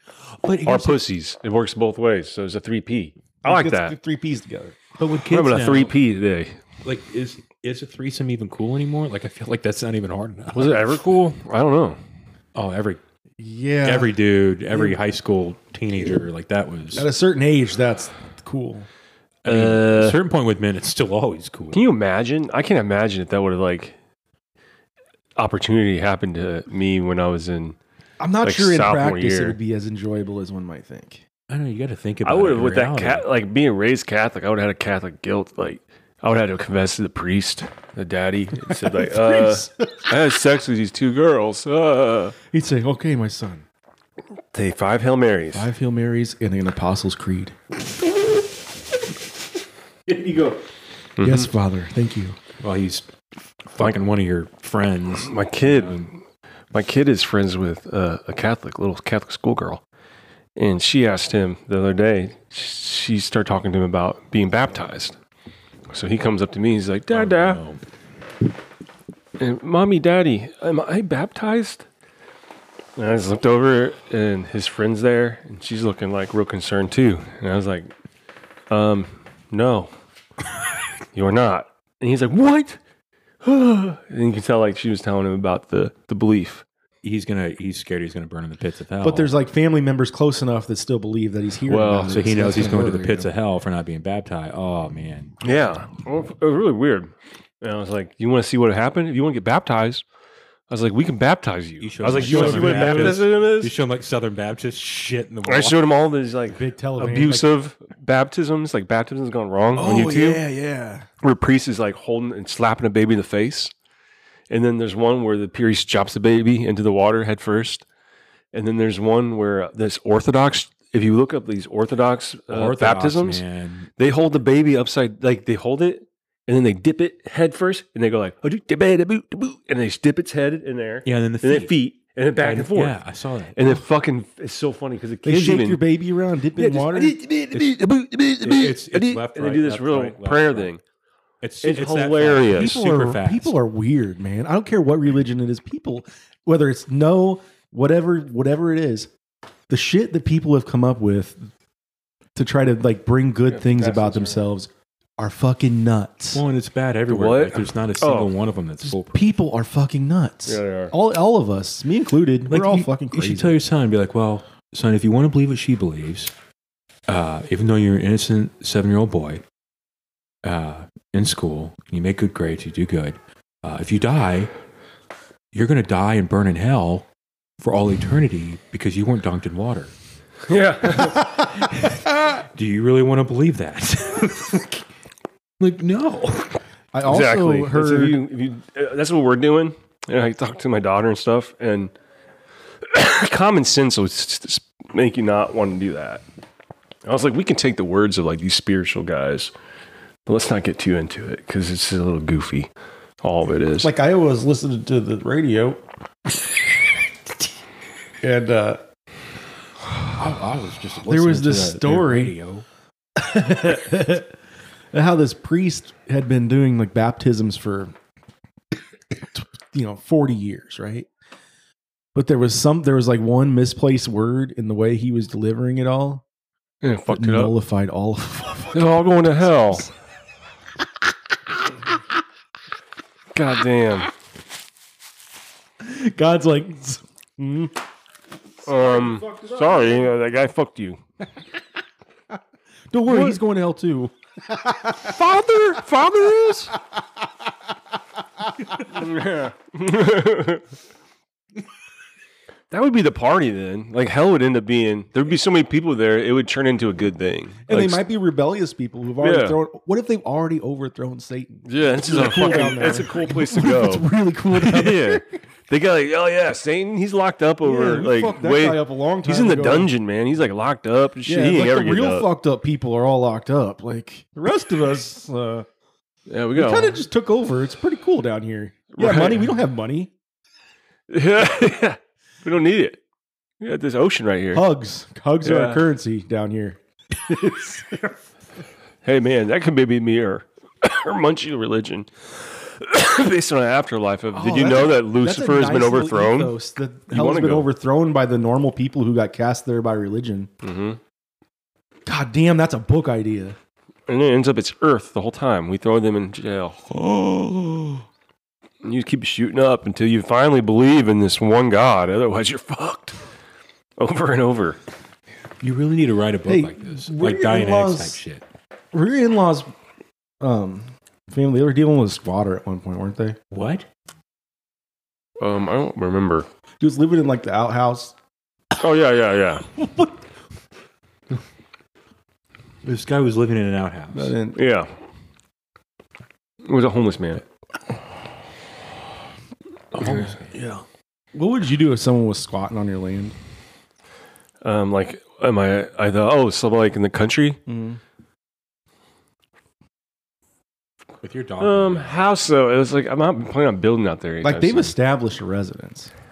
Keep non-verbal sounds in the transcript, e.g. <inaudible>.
But Or here's the- pussies. It works both ways. So it's a three P. I like Let's that. get Three P's together. but with kids We're having now, a three P today. Like, is is a threesome even cool anymore? Like, I feel like that's not even hard enough. Was it ever cool? I don't know. Oh, every Yeah. every dude, every high school teenager, like that was. at a certain age, that's cool. I mean, at Uh, a certain point with men, it's still always cool. Can you imagine? I can't imagine if that would have like opportunity happened to me when I was in. I'm not Like, sure in sophomore practice it year. would be as enjoyable as one might think. I know you got to think about. I would it have in with that reality. cat like being raised Catholic. I would have had a Catholic guilt. Like I would have had to confess to the priest, the daddy, and said <laughs> like, uh, I had sex with these two girls. Uh. <laughs> He'd say, "Okay, my son, Say five Hail Marys. five Hail Marys and an Apostles' <laughs> Creed." you Mm-hmm. go. Yes, Father. Thank you. Well, he's fucking one of your friends. My kid, my kid is friends with uh, a Catholic little Catholic schoolgirl, and she asked him the other day. She started talking to him about being baptized. So he comes up to me. He's like, "Dad, dad, No. and mommy, daddy, am I baptized? And I just looked over and his friend's there and she's looking like real concerned too. And I was like, um, no, you're not. And he's like, what? <sighs> and you can tell like she was telling him about the, the belief. He's gonna. He's scared. He's gonna burn in the pits of hell. But there's like family members close enough that still believe that he's here. Well, about it, so he knows that's he's gonna going to the work, pits you of hell for not being baptized. Oh man, Yeah. Well, It was really weird. And I was like, you want to see what happened? If you want to get baptized, I was like, we can baptize you. You show I was like, them you want to Southern see what Baptist. baptism is? you show him like Southern Baptist shit in the I wall. showed him all these like Big television, abusive baptisms, like baptisms gone wrong on know? Oh YouTube, yeah, yeah. where a priest is like holding and slapping a baby in the face, and then there's one where the priest drops the baby into the water head first, and then there's one where this Orthodox. If you look up these Orthodox, uh, Orthodox, baptisms, man. they hold the baby upside, like they hold it, and then they dip it head first, and they go like, "Oh, do- dip it, da-boo, da-boo," and they dip its head in there, Yeah, and then the and feet. then feet, and then back and, forth, Yeah, I saw that. and then fucking, it's so funny because the They kids shake even your baby around, dip it in water. it's, it's- it's it's and they do left, this right, real left, prayer right, thing. It's, It's that- hilarious. it's People super are, fast. People are weird, man. I don't care what religion it is. People, whether it's no, whatever, whatever it is, the shit that people have come up with to try to like bring good Yeah, things that's about what's wrong. themselves are fucking nuts. Well, and it's bad everywhere. What? Like, there's not a single Oh. one of them that's foolproof. people are fucking nuts. Yeah, they are. All, all of us, me included, Like, we're all you, fucking You crazy. should tell your son, be like, well, son, if you want to believe what she believes, uh, even though you're an innocent seven year old boy uh, in school, you make good grades, you do good. Uh, if you die, you're going to die and burn in hell for all eternity because you weren't dunked in water. <laughs> Yeah. Do you really want to believe that? <laughs> like, no. I also exactly. That's heard if you- if you- uh, that's what we're doing. And I talk to my daughter and stuff, and <coughs> common sense would s- s- make you not want to do that. I was like, we can take the words of like these spiritual guys, but let's not get too into it because it's a little goofy. All of it is. like I was listening to the radio, and uh, I, was just There was listening to this the- the story. how this priest had been doing like baptisms for you know 40 years right but there was some there was like one misplaced word in the way he was delivering it all yeah, that fucked it up. nullified all of They're all going to hell. God damn. <laughs> god's like Um, sorry, uh, that guy fucked you. don't worry he's going to hell too father father is yeah. that would be the party then like hell would end up being there would be so many people there it would turn into a good thing and Like, they might be rebellious people who've already Yeah. thrown what if they've already overthrown satan yeah this is a cool down fucking there. that's a cool place to <laughs> it's go really cool down there. yeah they got like oh yeah satan he's locked up over we like fucked that way guy up a long he's time in the ago. dungeon man he's like locked up and shit yeah he ain't like ever the getting real up fucked up people are all locked up like the rest of <laughs> us uh yeah we kind go of just took over. It's pretty cool down here. Yeah, Right. money. We don't have money. <laughs> yeah we don't need it we got this ocean right here Hugs. Hugs are Yeah. our currency down here. Hey man, that could maybe be her, <coughs> her munchie religion <coughs> based on an afterlife of. did Oh, you that's know a- that that's a Lucifer has nice been little overthrown? ethos that hell has wanna been go. overthrown by the normal people who got cast there by religion. hmm God damn, that's a book idea. And it ends up it's Earth the whole time. We throw them in jail. <gasps> and you keep shooting up until you finally believe in this one God. Otherwise, you're fucked over and over. You really need to write a book Hey, like this, where like your Diane X in-laws- type shit. Were your in-laws, um, family? They were dealing with a squatter at one point, weren't they? What? Um, I don't remember. He was living in like the outhouse. Oh yeah, yeah, yeah, This guy was living in an outhouse. But then yeah. It was a homeless man. what would you do if someone was squatting on your land? Um, like, am I? I thought, oh, so like in the country. Mm-hmm. With your dog. Um, how so? It was like I'm not planning on building out there. Oh, Like anytime they've soon. established a residence,